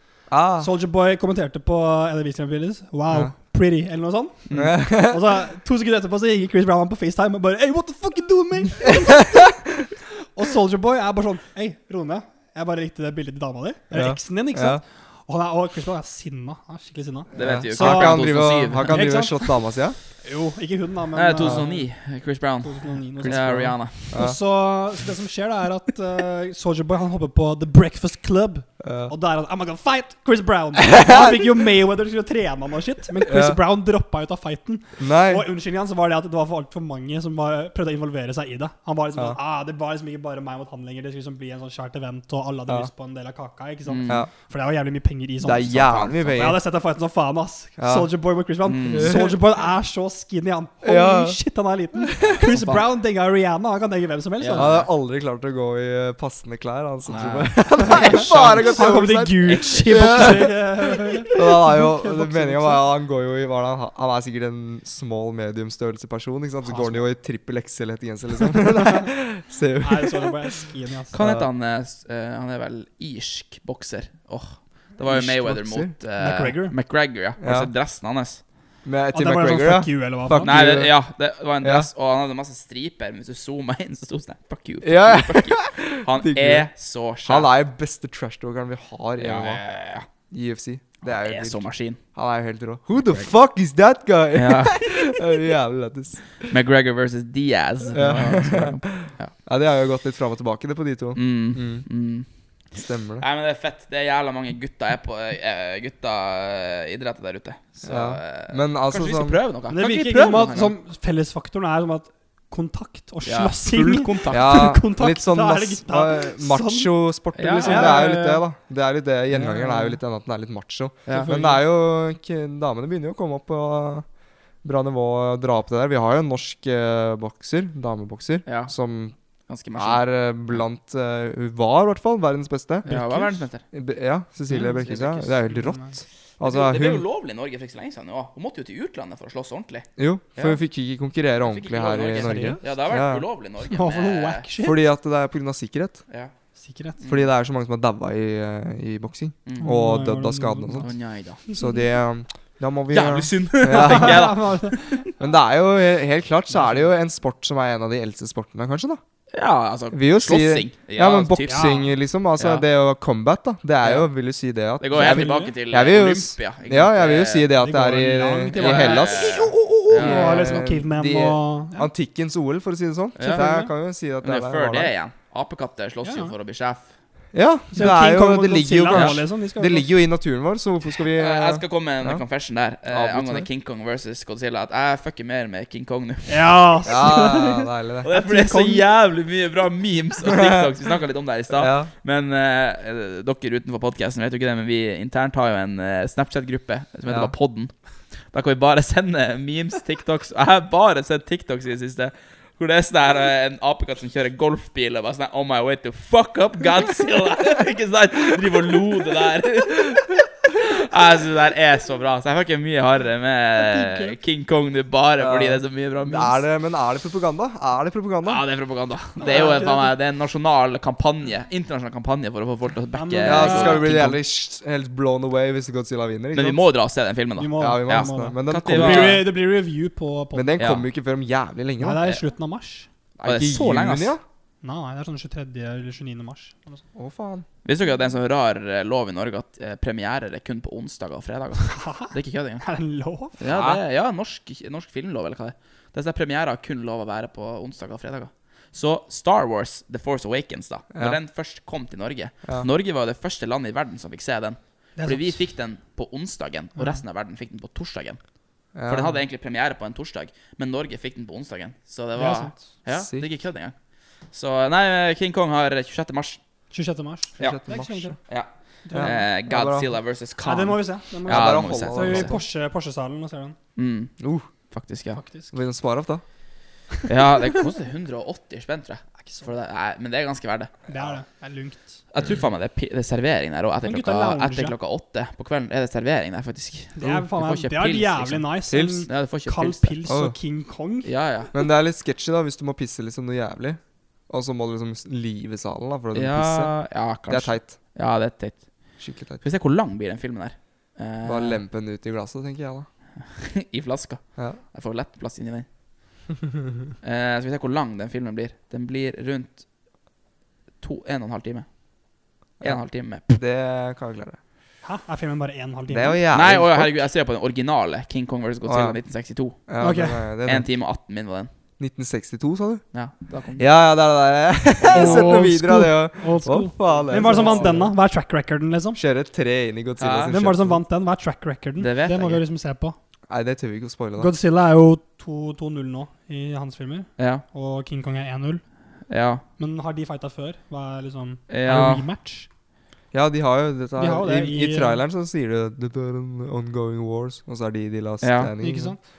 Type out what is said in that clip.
Ah. Soldier Boy kommenterte på Elvis Wow, Ja. pretty, eller noe sånt. Og så To sekunder etterpå så gikk Chris Brown på FaceTime og bare Hey, what the fuck you doing, man? og Soldier Boy er bare sånn Hei, ro ned. Jeg bare likte det bildet til dama di. Eller Ja. eksen din, ikke Ja. sant? Og, han er, og Chris Brown er sinna. Han er skikkelig sinna. Det vet vi jo Så ikke. Har ikke han drive og- 2007. har ikke han Ikke drive og sant? slått dama si, ja? Jo, ikke hun, da, men Nei, eh, 2009. Chris Brown. 2009 noe sånt. Ja, Rihanna. Ja. eh, Og så, så Det som skjer, da er at uh, Soldier Boy han hopper på The Breakfast Club Ja. Og der er han I'm gonna fight Chris Brown. Han fikk jo Mayweather til å trene han og shit, men Chris Ja. Brown droppa ut av fighten. Nei. Og unnskyldningen hans var det at det var for altfor mange som var, prøvde å involvere seg i det. Han var liksom Ja. sånn, ah, Det var liksom ikke bare meg mot han lenger. Det skulle liksom bli en sånn kjært event, og alle hadde Ja. lyst på en del av kaka. ikke sant? Mm. Ja. For det var jævlig mye penger i sånn. Det er jævlig mye Jeg penger. hadde sett den fighten som faen, ass. Ja. Soldier Boy mot Chris Brown. Mm. Soldier Boy er så skinny, han. Holy Ja. shit, han er liten. Chris faen. Brown denga Rihanna. Han kan denge hvem som helst. Ja. Han han. hadde aldri klart å gå i eh, passende klær. Han som Nei. tror på Nei, bare gått Han kommer til oversize. Gucci. bokser. Men Han er jo, Bokser, meningen var at han går jo i hva er det han, han er sikkert en small medium størrelse person. Ikke sant? Så Han er går han jo i trippel XL-hettegenser, liksom. Ser jo Nei, Soldier Boy er skinny, ass. Hva heter han? eh, s- eh, han er vel irsk bokser. Åh, Det var jo Irsk Mayweather bokser? mot eh, McGregor? McGregor, ja. Ja. Altså dressen hans. Med At Tim det var sånn McGregor, ja. fuck you, eller hva Fuck faen. Nei, you. det, ja, det var en Ja. dress, og han hadde masse striper. Men hvis du zooma inn, så sto det sånn Fuck you. Fuck Ja. you, fuck you. Han Digger er så skjær. Han er jo beste trash-talkeren vi har i ja, MMA. ja, ja. i UFC. Det er Han jo er så helt, maskin. han er jo helt rå. Who the fuck is that guy? Ja. Det er jo Jævlig lættis. McGregor versus Diaz. Ja. Ja. Ja, det har jo gått litt fram og tilbake, det, på de to. Mm. Mm. Mm. Stemmer det. Nei, men det er fett. Det er jævla mange gutter er på eh, gutta eh, idretter der ute. Så Ja. eh, Men altså kanskje vi skal sånn prøve noe? Men Kan det ikke virker vi ikke prøve som noe? at sånn- en gang? som fellesfaktoren er som at kontakt og Ja, slåssing Full kontakt. ja, kontakt, litt sånn da er mas, det gutta. eh, macho-sporter, Sånn. liksom. Ja, Det er ja, jo ja, litt det, da. Det er litt det. Gjengangeren Ja, ja, er jo ja. litt den at den er litt macho. Ja. Men det er jo ikke- Damene begynner jo å komme opp på bra nivå og dra opp det der. Vi har jo en norsk eh, bokser, damebokser, Ja, som ganske maskin. er eh, blant eh, Hun var i hvert fall verdens beste. Ja, hva er verdensmester? B- Ja, Cecilie Mm, Brekkhus. Cecilie Ja. Brækhus. Det er jo helt rått. Altså, det ble jo hun, lovlig i Norge for ikke så lenge siden. og Hun måtte jo til utlandet for å slåss ordentlig. jo, for Ja. hun fikk ikke konkurrere Hun fikk ordentlig ikke her i lov i Norge. Seriøst? Ja, det har vært Ja. ulovlig i Norge. Hva for noe med- whack shit? Fordi at det er pga. sikkerhet. Ja. Sikkerhet. Mm. Fordi det er så mange som har daua i, eh, i boksing. Mm. Å, Og nei, dødd var av det skadene og noe- Å sånt. nei da. Så det eh, Da må sånn. vi Jævlig synd! ja. tenker jeg da. Men det er jo he- helt klart så er det jo en sport som er en av de eldste sportene, kanskje. da Ja, altså Vil jo si Slåssing. altså, Ja, men typ. boksing, liksom. Altså Ja. det å combat, da. Det er jo, Ja. vil jo si det at Det går jeg helt vil, tilbake til jeg vil jo s- Olympia. ikke Ja, sant? jeg vil jo si det at Det det er går i, langt i tilbake. Hellas. Eh, Det Ja, var liksom caveman de- og ja. Antikkens OL, for å si det sånn. Ja. Der kan vi jo si at Men det er der før var det der. igjen. Apekatter slåss Ja, jo ja. for å bli sjef. Ja, Så det, er King jo, Kong det, mot ligger jo Godzilla nå, kanskje, liksom, de skal det jo- ligger jo i naturen vår, så hvorfor skal vi Eh, Jeg skal komme med en ja. confession der eh, Avbryter angående det. King Kong versus Godzilla. At jeg fucker mer med King Kong nå. Ja, Ja, ass. ja, ja, deilig det. Og det er fordi det er så jævlig mye bra memes og TikToks. Vi snakka litt om det her i stad. Ja. Men eh, dere utenfor podkasten vet jo ikke det, men vi internt har jo en eh, Snapchat-gruppe som heter Ja. bare Podden. Da kan vi bare sende memes, TikToks. Jeg har bare sett TikToks i det siste. Hvor det er sånn her eh, en apekatt som kjører golfbil og bare sånn her, On my way to fuck up Godzilla. ikke sant? Driver og lo det der. Jeg synes det der er så bra. Så jeg får ikke mye hardere med King Kong nå bare Ja. fordi det er så mye bra memes. Er det, men er det propaganda? Er det propaganda? Ja, det er propaganda. Det er jo en, faen meg- det er en nasjonal kampanje internasjonal kampanje for å få folk til å backe Ja, Ja, så skal eh, vi bli King Kong. jævlig sj- helt blown away hvis Godzilla vinner. Ikke Men vi sant? må dra og se den filmen, Vi da. må, ja, vi må Ja. nesten det. Men den Kan Det, vi- kommer blir, jo, det blir review på men podden. den Ja. kommer jo ikke før om jævlig lenge. Nei, Da. det er i slutten av mars. Å, det er så lenge, ass. ja? Nei, nei, det er sånn 23. eller 29. mars. eller noe sånt. Å, faen. Visste dere at det er en sånn rar eh, lov i Norge at eh, premierer er kun på onsdager og fredager? Det er ikke kødd engang. Er det en lov? Ja, det er, ja norsk, norsk filmlov, eller hva det er. Det er sånn at premierer har kun lov å være på onsdager og fredager. Så Star Wars The Force Awakens, da. Når Ja. den først kom til Norge Ja. Norge var jo det første landet i verden som fikk se den. Det er sånn Fordi vi sant. fikk den på onsdagen, og resten av verden fikk den på torsdagen. Ja. For den hadde egentlig premiere på en torsdag, men Norge fikk den på onsdagen. Så det Det er var sant. Ja, det Sykt. er ikke kødd engang. Så nei, King Kong har 26. mars. 26. mars. Ja. Det er ikke så lenge til. Ja. Ja. Eh, Ja, bra. Godzilla versus Nei, Khan. den må vi se. Den må Ja, vi se. bare det må vi se. holde Så er vi det i må vi se. Porsche- Porsche-salen og ser den, Mm, Uh, faktisk, ja. faktisk. vi må spare opp, da. Ja, Det koster 180 spenn, tror jeg. Det er ikke så For det, nei, men det er ganske verdt det. Det er det. Det er lungt. Jeg tror faen meg det er, pi- det er servering der òg. Etter, Men gutta klokka- lounger. etter klokka åtte på kvelden er det servering der, faktisk. Det er, Du faen, får meg- ikke det er pils, liksom. jævlig nice. Pils? En Ja, du får ikke Kald pils. der. pils Åh. og King Kong. Ja, ja. Men det er litt sketchy da hvis du må pisse liksom noe jævlig, og så må du liksom s- live salen da for at du må Ja, pisse. ja, Det er kanskje. teit. Ja, det er teit. Skikkelig teit. Skal vi se hvor lang blir den filmen her. Eh, Bare lempe den ut i glasset, tenker jeg da. I flaska. Ja. Jeg får lett plass inni den. Eh, skal vi se hvor lang den filmen blir. Den blir rundt to, en og en halv time. En og en halv time. Det kan vi klare. Hæ? Er filmen bare en halv Det er time? jo jævlig Nei, å, kort. herregud, jeg ser på den originale King Kong vs. Godzilla Å, ja. 1962. Ja, Ok. det er- det er 1 time og 18 min var den. 1962, sa du? Ja, da kom den. Ja, ja, det er det der. Jeg har sett noen Old videoer av det òg. Old school. Hvem var det som vant den, da? Hva er track recorden, liksom? Kjøre altså? tre inn i Godzilla. Ja. sin Hvem var det som kjøpte- vant den? Hva er track recorden? Det vet jeg må vi liksom se på. Nei, det tør vi ikke å spoile. da. Godzilla er jo 2 2-0 nå i hans filmer, Ja, og King Kong er 1-0. ja, Men har de fighta før? Hva er liksom Er ja. det rematch? Ja, de har jo dette De her. har jo det I, I i- traileren så sier de Dette er en ongoing wars, og så er de de last Ja. standing. Ikke sant?